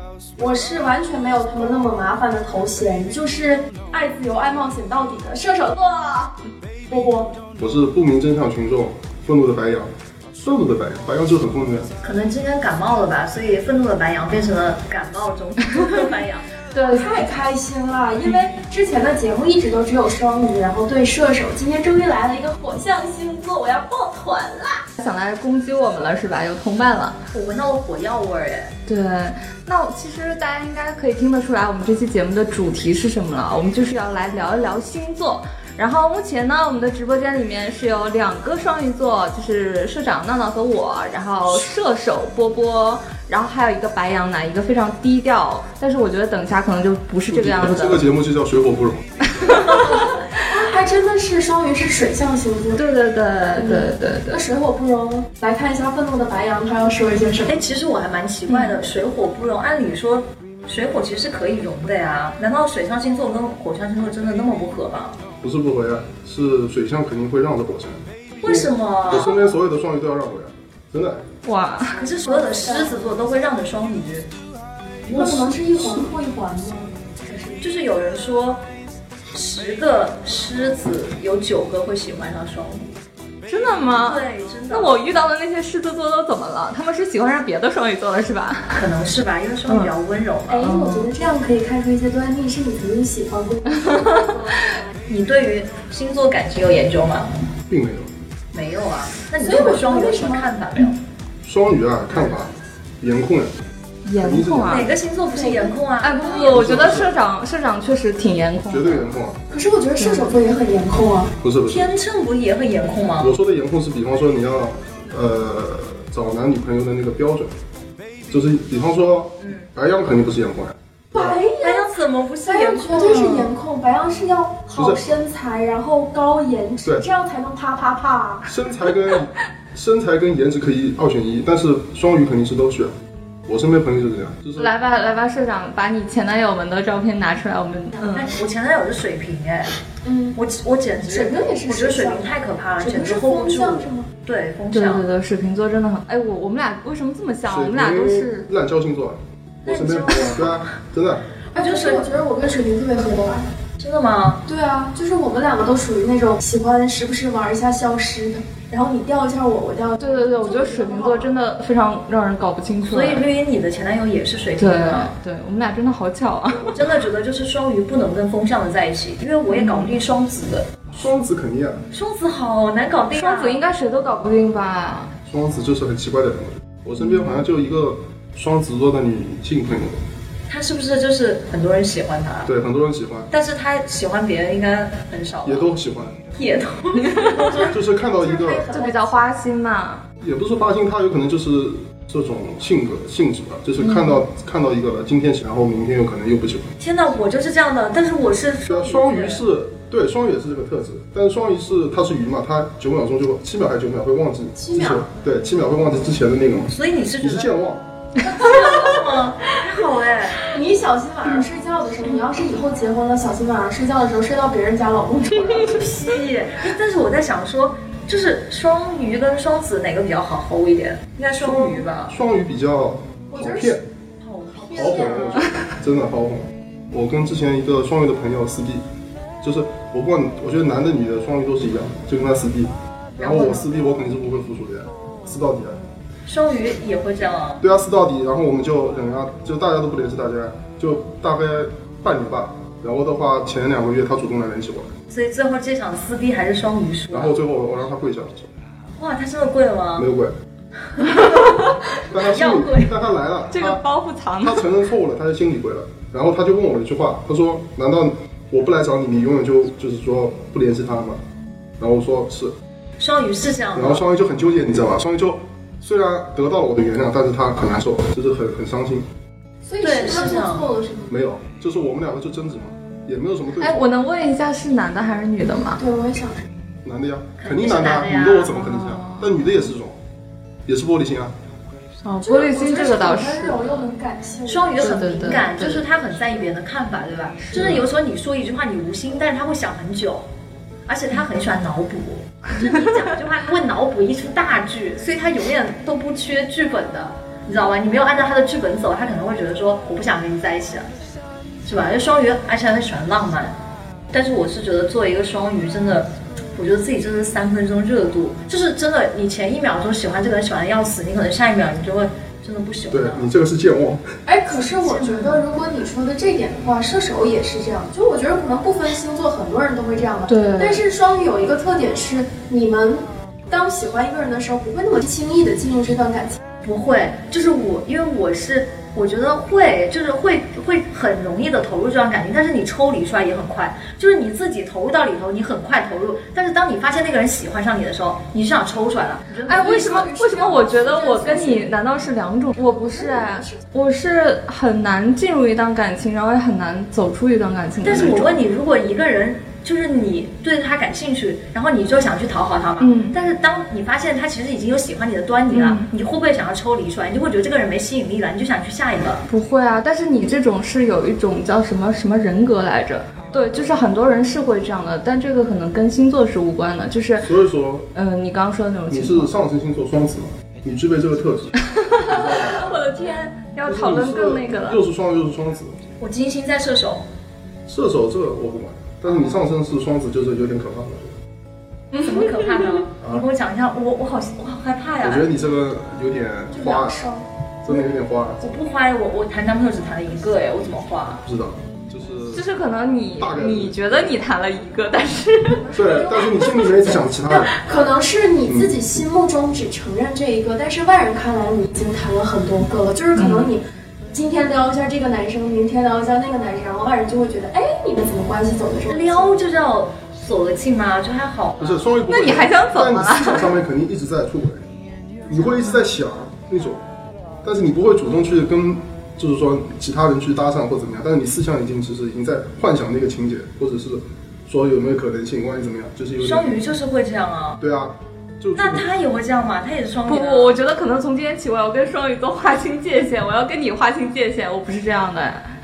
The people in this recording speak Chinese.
我是完全没有他们那么麻烦的头衔，就是爱自由、爱冒险到底的射手座。波波，我是不明真相群众，愤怒的白羊，愤怒的白羊，白羊就很愤怒呀。可能今天感冒了吧，所以愤怒的白羊变成了感冒中的白羊。对，太开心了，因为之前的节目一直都只有双鱼，然后对射手，今天终于来了一个火象星座，我要抱团啦！想来攻击我们了是吧？有同伴了。我闻到了火药味儿哎。对，那其实大家应该可以听得出来，我们这期节目的主题是什么了？我们就是要来聊一聊星座。然后目前呢，我们的直播间里面是有两个双鱼座，就是社长闹闹和我，然后射手波波，然后还有一个白羊男，一个非常低调。但是我觉得等一下可能就不是这个样子这个了。节目就叫水火不容。还真的是双鱼是水象星座。对对对对对那对，水火不容，来看一下愤怒的白羊，他要说一些什么哎，？其实我还蛮奇怪的，水火不容，按理说。水火其实是可以容的呀，难道水象星座跟火象星座真的那么不合吗？不是不回呀，是水象肯定会让着火象。为什我么？身边所有的双鱼都要让回呀，真的。哇，可是所有的狮子座都会让着双鱼，哎那可能是一环扣一环吗？就是有人说，十个狮子有九个会喜欢上双鱼。真的吗？对，真的。那我遇到的那些狮子座都怎么了？他们是喜欢上别的双鱼座了是吧？可能是吧，因为双鱼比较温柔嘛。哎，我觉得这样可以看出一些端倪，是你曾经喜欢过的 星座。你对于星座感情有研究吗？并没有。没有啊。那你所以我对双鱼有什么看法没有？双鱼啊，看法颜控啊呀，颜控啊哪！个星座不是颜控啊？哎不不，我觉得社长社长确实挺颜控绝的。对颜控啊。可是我觉得射手座也很颜控啊。不是不是，天秤不是也很颜控吗？我说的颜控是比方说你要，呃，找男女朋友的那个标准，就是比方说，嗯白羊肯定不是颜控啊呀。白白羊，羊怎么不是白颜羊控绝啊？对是嗯颜控，白羊是要好身材，然后高颜值，对这样才能啪啪啊啪。身材跟身材跟颜值可以二选一，但是双鱼肯定是都选。我身边朋友就是这样，就是来吧来吧，社长，把你前男友们的照片拿出来，我们嗯哎，我前男友是水瓶哎，嗯，我我简直水瓶也是我觉得水水象瓶太可怕了，水简瓶直是 hold 不风住象。是吗？对，风对对象。对，水瓶座真的很哎，我我们俩为什么这么像？我哦水们俩都是瓶懒觉星座啊。我身边懒觉 对啊，真的，哎，可是我觉得我跟水瓶特别合得来。真的吗？对啊，就是我们两个都属于那种喜欢时不时玩一下消失的，然后你调一下我，我调一下。对对对，我觉得水瓶座真的非常让人搞不清楚。所以绿茵，你的前男友也是水对瓶啊？对，我们俩真的好巧啊！我真的觉得就是双鱼不能跟风象的在一起，因为我也搞不定双子的，双子肯定啊，双子好难搞定啊。双子应该谁都搞不定吧？双子就是很奇怪的人。我身边好像就一个双子座的女性朋友，他是不是就是很多人喜欢他？对，很多人喜欢，但是他喜欢别人应该很少吧，也都喜欢，也都就是看到一个，就比较花心嘛。也不是发心，他有可能就是这种性格性质吧，就是看到、看到一个了，今天喜欢，然后明天有可能又不喜欢。天哪，我就是这样的，但是我是对啊，双鱼是对双鱼也是这个特质，但是双鱼是它是鱼嘛，它九秒钟就会七秒还是九秒会忘记之七前秒，对七秒会忘记之前的那个嘛，所以你是你觉是得健忘，吗？还好哎，你小心晚上睡觉的时候，你要是以后结婚了，小心晚上睡觉的时候睡到别人家 老公床上。屁！但是我在想说，就是双鱼跟双子哪个比较好 hold 一点？应该双鱼吧。双鱼比较好我觉得骗，好好好哄，我觉得真的好哄。我跟之前一个双鱼的朋友撕逼，就是我不管，我觉得男的女的双鱼都是一样，就跟他撕逼，然后我撕逼我肯定是不会服输的呀，撕到底啊。双鱼也会这样啊。对啊，撕到底，然后我们就等啊，就大家都不联系大家，就大概半年吧。然后的话，前两个月他主动来联系我，所以最后这场撕逼还是双鱼输然了。后最后我让他跪下，哇，他真的贵吗没？有跪。但他心要里跪，但他来了，这个包袱藏他他的，承认错误了，他就心里跪了。然后他就问我了一句话，他说：“难道我不来找你，你永远就就是说不联系他吗？”然后我说是，双鱼是这样然后的。双鱼就很纠结，你知道吧？双鱼就虽然得到了我的原谅，但是他很难受，就是很很伤心。所以对是他是做这样错了是吗？没有，就是我们两个就争执嘛，也没有什么对错。哎，我能问一下是男的还是女的吗？对，我也想。男的呀，肯肯定定是男的啊男的呀女的我怎么可能这样？但女的也是这种，也是玻璃心啊。哦，玻璃心这个倒是就是我觉得很温柔又很感性。双鱼很敏感，对对就对是他很在意别人的看法，对吧？就是有时候你说一句话，你无心，但是他会想很久，而且他很喜欢脑补，就是你讲一句话，他会脑补一出大剧，所以他永远都不缺剧本的，你知道吧？你没有按照他的剧本走，他可能会觉得说我不想跟你在一起了，是吧？因为双鱼，而且他很喜欢浪漫，但是我是觉得作为一个双鱼，真的。我觉得自己就是三分钟热度，就是真的，你前一秒钟喜欢这个人喜欢的要死，你可能下一秒你就会真的不喜欢对了。你这个是健忘，哎，可是我觉得，如果你说的这点的话，射手也是这样。就我觉得可能不分星座，很多人都会这样的。对但是双鱼有一个特点是，你们当喜欢一个人的时候，不会那么轻易的进入这段感情。不会，就是我，因为我是，我觉得会，就是会会很容易的投入这段感情，但是你抽离出来也很快，就是你自己投入到里头，你很快投入，但是当你发现那个人喜欢上你的时候，你是想抽出来了。你觉得哎，为什么为什么我觉得我跟你难道是两种？我不是哎，我是很难进入一段感情，然后也很难走出一段感情的但那是种。我问你，如果一个人就是你对他感兴趣，然后你就想去讨好他嘛？嗯但是当你发现他其实已经有喜欢你的端倪了，嗯你会不会想要抽离出来？你就会觉得这个人没吸引力了，你就想去下一个。不会啊，但是你这种是有一种叫什么什么人格来着？对，就是很多人是会这样的，但这个可能跟星座是无关的，就是所以说嗯、呃你刚刚说的那种你情是况。上升星座双子嘛，你具备这个特质。我的天，要就是讨论你是更那个了。又是双鱼又是双子，我金星在射 手，射手这个我不管，但是你上升是双子，就是有点可怕了。怎么可怕 呢？啊你给我讲一下，我我好我好害怕呀！我觉得你这个有点就花哎两，生。真的有点花，我不花，我我谈男朋友只谈了一个哎，我怎么花？不知道，就就是是可能你大概你觉得你谈了一个，但是对，但是你心里面一直想其他人，可能是你自己心目中只承认这一个，但是外人看来你已经谈了很多个了。就是可能你今天聊一下这个男生，明天聊一下那个男生，然后外人就会觉得，哎，你们怎么关系走的这么近？撩就叫走得近吗？就还好吧。不是双鱼不会。那你还想怎么了但你思想上面肯定一直在出轨，你会一直在想那种，但是你不会主动去跟，就是说其他人去搭讪或怎么样，但是你思想已经其实已经在幻想那个情节，或者是说有没有可能性，万一怎么样，就是有双点。鱼就是会这样啊。对啊，就那他也会这样吗？他也是双不鱼不，啊。我觉得可能从今天起，我要跟双鱼座划清界限，我要跟你划清界限，我不是这样的。哎